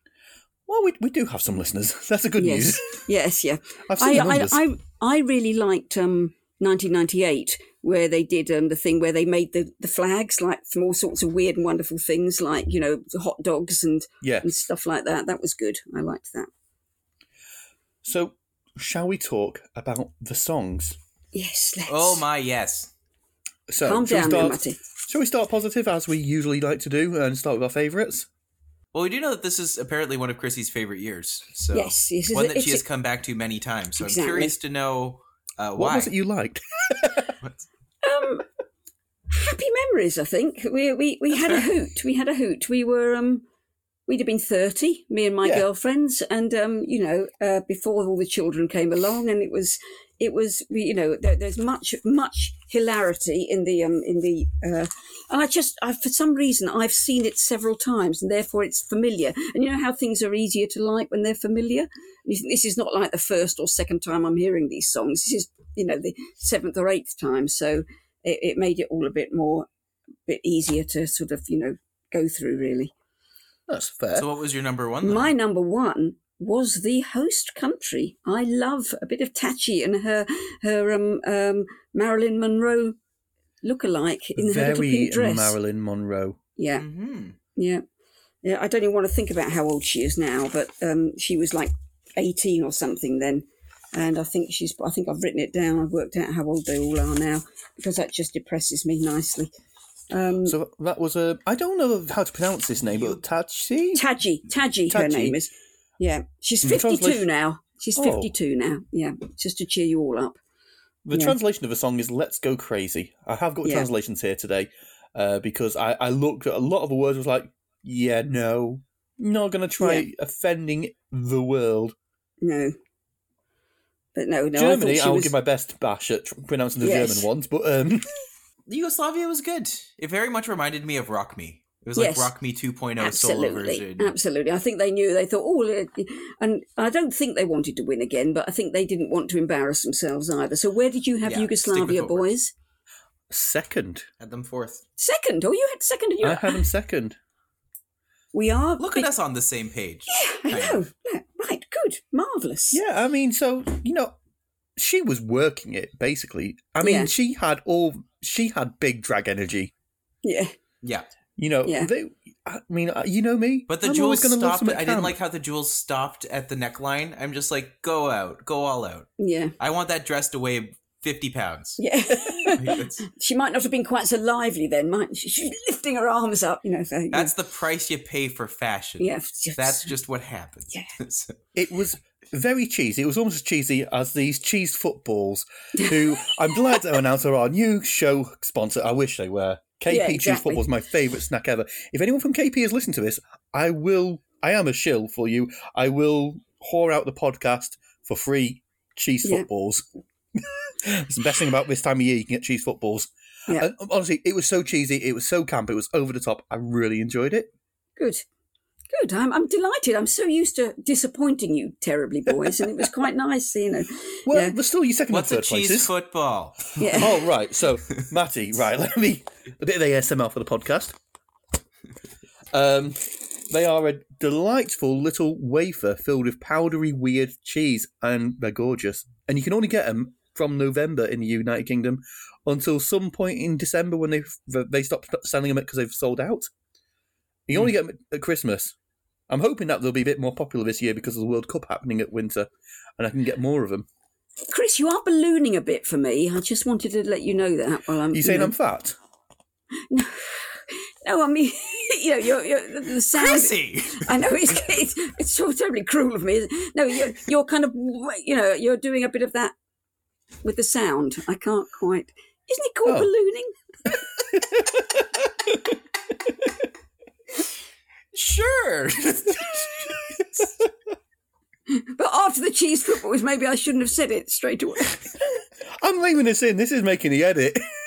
Well, we, we do have some listeners. That's a good yes. news. Yes. Yeah. I've seen I, the I numbers. I I really liked um 1998 where they did um the thing where they made the the flags like from all sorts of weird and wonderful things like you know hot dogs and yeah. and stuff like that. That was good. I liked that. So, shall we talk about the songs? Yes. Let's. Oh my yes. So, Calm shall down, we now, start? Matty. shall we start positive as we usually like to do and start with our favourites? Well, we do know that this is apparently one of Chrissy's favorite years. So Yes, yes, one it's- that she it's- has come back to many times. So Exactly. I'm curious to know uh, What why. was it you liked? Um, happy memories. I think we we we had a hoot. We had a hoot. We were um, we'd have been thirty, me and my Yeah. girlfriends, and um, you know, uh, before all the children came along, and it was it was we- you know there, there's much much hilarity in the um in the uh, and I just I for some reason I've seen it several times, and therefore it's familiar. And you know how things are easier to like when they're familiar. You think, This is not like the first or second time I'm hearing these songs. This is, you know, the seventh or eighth time. So it, it made it all a bit more, a bit easier to sort of, you know, go through really. That's fair. So what was your number one? then? My number one was the host country. I love a bit of Tachi and her, her, um, um, Marilyn Monroe lookalike in her little Very pink dress. Marilyn Monroe. yeah. Mhm. Yeah. Yeah, I don't even want to think about how old she is now, but um, she was like 18 or something then. And I think she's, I think I've written it down. I've worked out how old they all are now because that just depresses me nicely. Um, So that was a. I don't know how to pronounce this name, but Tachi. Taji, Taji, her Taji. name is. Yeah. She's The 52 translation- now. She's Oh. 52 now. Yeah. Just to cheer you all up. The Yeah. translation of the song is "Let's Go Crazy." I have got Yeah. translations here today uh, because I, I looked at a lot of the words. Was like, yeah, no, not gonna try Yeah. offending the world. No. But no, no. I Germany, thought she I'll was, give my best bash at tr- pronouncing the Yes. German ones, but um, Yugoslavia was good. It very much reminded me of Rock Me. It was like Yes. Rock Me 2.0 solo Absolutely, version. absolutely. I think they knew. They thought, oh, uh, and I don't think they wanted to win again, but I think they didn't want to embarrass themselves either. So where did you have Yeah, stick with Yugoslavia what works. boys? second, Had them fourth. Second. Oh, you had second. And you I had him second. We are. Look at us on the same page. I kind know. of. Yeah, right. Good. Marvelous. Yeah, I mean, so you know, she was working it basically. I mean, Yeah. she had all she had big drag energy. Yeah. Yeah, You know, Yeah. they, I mean, uh, you know me. but the I'm jewels always gonna love stopped. something I didn't calm. like how the jewels stopped at the neckline. I'm just like, go out, go all out. Yeah. I want that dress to weigh fifty pounds. Yeah. Like, that's, she might not have been quite so lively then, might she? She's lifting her arms up, you know. So, yeah. that's the price you pay for fashion. yeah. it's just- that's just what happens. Yeah. It was very cheesy. It was almost as cheesy as these cheese footballs. Who I'm glad to announce are our new show sponsor. I wish they were. KP Yeah, Cheese exactly. Football is my favourite snack ever. If anyone from KP has listened to this, I will. I am a shill for you. I will whore out the podcast for free cheese Yeah. footballs. It's the best thing about this time of year. You can get cheese footballs. Yeah. And honestly, it was so cheesy. It was so camp. It was over the top. I really enjoyed it. Good. Good. I'm, I'm delighted. I'm so used to disappointing you terribly, boys, and it was quite nice, you know. Well, Yeah. there's still your second What's a and third cheese places. football? Yeah. oh right, so Matty, right? Let me a bit of ASMR for the podcast. Um, they are a delightful little wafer filled with powdery weird cheese, and they're gorgeous. And you can only get them from November in the United Kingdom until some point in December when they they stop selling them because they've sold out. You can only get them at Christmas. I'm hoping that they'll be a bit more popular this year because of the World Cup happening at winter, and I can get more of them. Chris, you are ballooning a bit for me. I just wanted to let you know that. While I'm, You saying know- I'm fat? No, I mean, you know, you're, you're, the sound. Chrissy! I know it's, it's it's so terribly cruel of me. isn't it? No, you're, you're kind of you know you're doing a bit of that with the sound. I can't quite. Isn't it called Oh. ballooning? Sure. But after the cheese footballs, maybe I shouldn't have said it straight away. I'm leaving this in. This is making the edit.